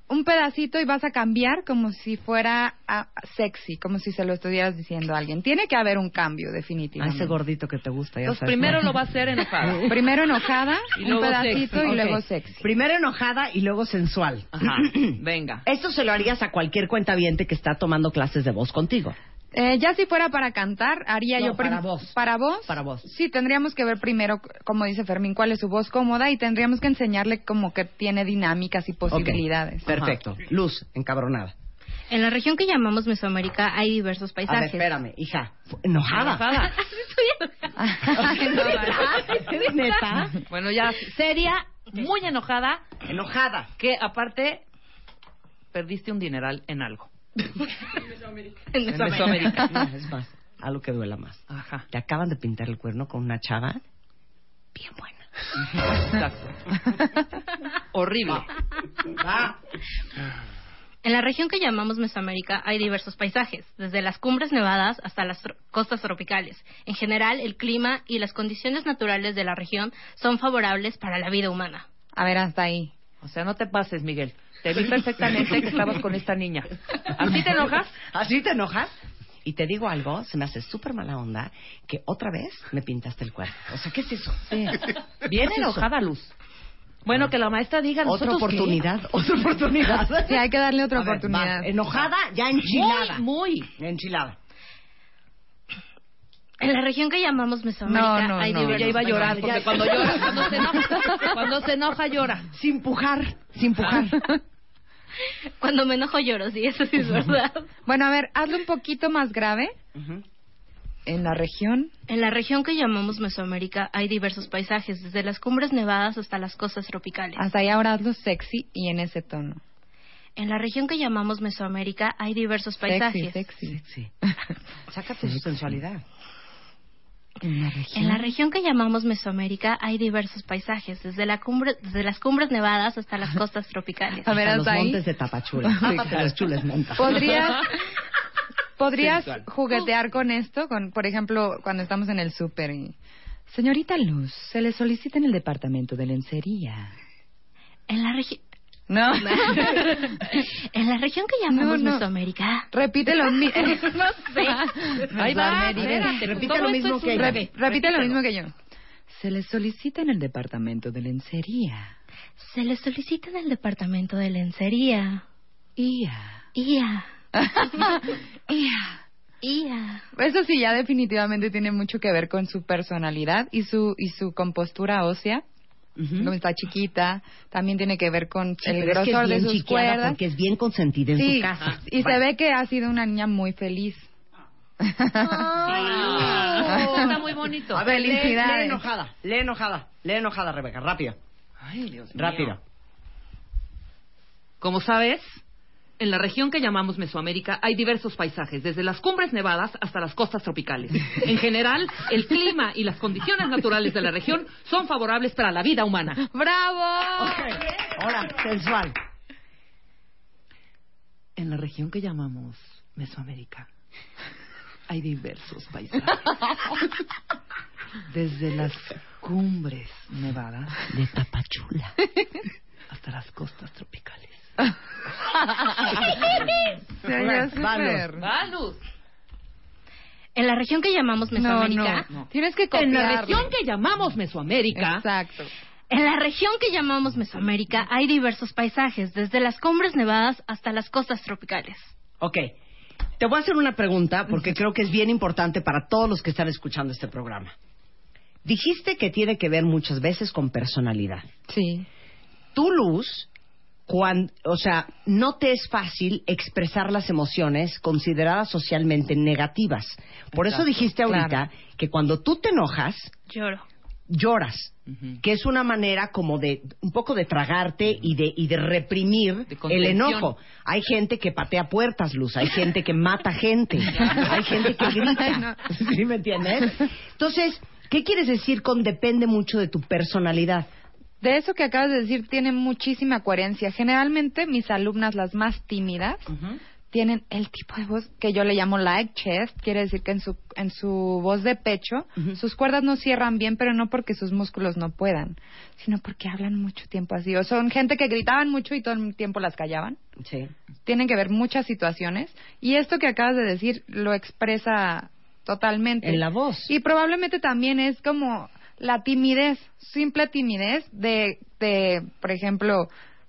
un pedacito y vas a cambiar como si fuera ah, sexy, como si se lo estuvieras diciendo a alguien. Tiene que haber un cambio, A ese definitivamente. gordito que te gusta, ya Entonces, sabes. Pues primero ¿no? lo va a hacer enojada. Primero enojada, Y un luego pedacito sexy. y luego Ok. sexy. Primero enojada y luego sensual. Ajá. Venga. Esto se lo harías a cualquier cuentaviente que está tomando clases de voz contigo. Eh, ya si fuera para cantar, haría No, yo... prim- para voz. ¿Para voz? Para voz. Sí, tendríamos que ver primero, como dice Fermín, cuál es su voz cómoda y tendríamos que enseñarle como que tiene dinámicas y posibilidades. Ok, Perfecto. Luz, encabronada. En la región que llamamos Mesoamérica hay diversos A ver, paisajes. espérame, hija. Fu- Enojada. Enojada. Ay, no, vale. ¿Es neta? Bueno, ya seria, muy enojada, Enojada. que aparte perdiste un dineral en algo. En En Mesoamérica. No, es más. Algo que duela más. Ajá. Te acaban de pintar el cuerno con una chava bien buena. Exacto. Horrible. En la región que llamamos Mesoamérica hay diversos paisajes, desde las cumbres nevadas hasta las tro- costas tropicales. En general, el clima y las condiciones naturales de la región son favorables para la vida humana. A ver, hasta ahí. O sea, no te pases, Miguel. Te vi perfectamente que estabas con esta niña. ¿Así te enojas? ¿Así te enojas? Y te digo algo, se me hace súper mala onda que otra vez me pintaste el cuerno. O sea, ¿qué es eso? Bien ¿Qué es eso? enojada, Luz. Bueno, que la maestra diga Otra ¿nosotros qué? oportunidad, otra oportunidad. Sí, hay que darle otra A ver, oportunidad. va. Enojada, ya enchilada. Muy, muy. Enchilada. En la región que llamamos Mesoamérica No, no, hay no, diversos Ella iba a llorar, ya. porque cuando llora, cuando se enoja, cuando se enoja llora. Sin pujar, sin pujar. Cuando me enojo lloro, sí, eso sí es verdad. Bueno, a ver, hazlo un poquito más grave. Ujú. En la región. En la región que llamamos Mesoamérica hay diversos paisajes, desde las cumbres nevadas hasta las costas tropicales. Ah. Hasta ahí ahora hazlo sexy y en ese tono. En la región que llamamos Mesoamérica hay diversos paisajes. Sexy, sexy. Sí. Saca tu sensualidad. En la región. En la región que llamamos Mesoamérica hay diversos paisajes, desde, la cumbre- desde las cumbres nevadas hasta las costas tropicales. A ver, Hasta hasta los ahí. montes de Tapachula. Sí, Hasta claro. los chules montas. ¿Podrías, podrías juguetear con esto? Con, por ejemplo, cuando estamos en el súper. y, Señorita Luz, se le solicita en el departamento de lencería. En la, regi- No. en la región que llamamos No, no. Mesoamérica. Repite lo mismo. no sé. Ahí va, espérate, Repite todo lo esto mismo es que un ella. bebé. Repite lo Repítelo. mismo que yo. Se le solicita en el departamento de lencería. Se les solicita en el departamento de lencería. Ia. IA. Ia. IA. Eso sí, ya definitivamente tiene mucho que ver con su personalidad y su, y su compostura ósea. Ujú. Como está chiquita, también tiene que ver con Sí, el pero es que es grosor de bien sus chiqueada cuerdas. Porque es bien consentida en Sí, su casa. y se Vale. ve que ha sido una niña muy feliz. Ah. Ay, Luz, Está muy bonito. A ver, lee- Felicidades. Lee enojada, lee enojada, lee enojada, Rebeca, rápido, Ay, Dios mío. rápido. Como sabes, en la región que llamamos Mesoamérica hay diversos paisajes, desde las cumbres nevadas hasta las costas tropicales. En general, el clima y las condiciones naturales de la región son favorables para la vida humana. ¡Bravo! Ahora, sensual. En la región que llamamos Mesoamérica hay diversos paisajes. Desde las cumbres nevadas De tapachula. hasta las costas tropicales. Se veía súper. ¡Valus! En la región que llamamos No, Mesoamérica. no, Tienes que En la copiar. región que llamamos Mesoamérica Exacto. En la región que llamamos Mesoamérica hay diversos paisajes, desde las cumbres nevadas hasta las costas tropicales. Ok, te voy a hacer una pregunta porque creo que es bien importante para todos los que están escuchando este programa. Dijiste que tiene que ver muchas veces con personalidad. Sí. tu luz, cuan- o sea, no te es fácil expresar las emociones consideradas socialmente negativas. Por eso dijiste ahorita claro. que cuando tú te enojas, Lloro. lloras, que es una manera como de un poco de tragarte y de, y de reprimir De el contención. enojo. Hay gente que patea puertas, Luz, hay gente que mata gente, hay gente que grita. ¿Sí me entiendes? Entonces, ¿qué quieres decir con depende mucho de tu personalidad? De eso que acabas de decir tiene muchísima coherencia. Generalmente mis alumnas, las más tímidas, tienen el tipo de voz que yo le llamo light chest, quiere decir que en su, en su voz de pecho sus cuerdas no cierran bien, pero no porque sus músculos no puedan, sino porque hablan mucho tiempo así. O son gente que gritaban mucho y todo el tiempo las callaban. Sí. Tienen que ver muchas situaciones y esto que acabas de decir lo expresa totalmente. En la voz. Y probablemente también es como la timidez, simple timidez de, de por ejemplo,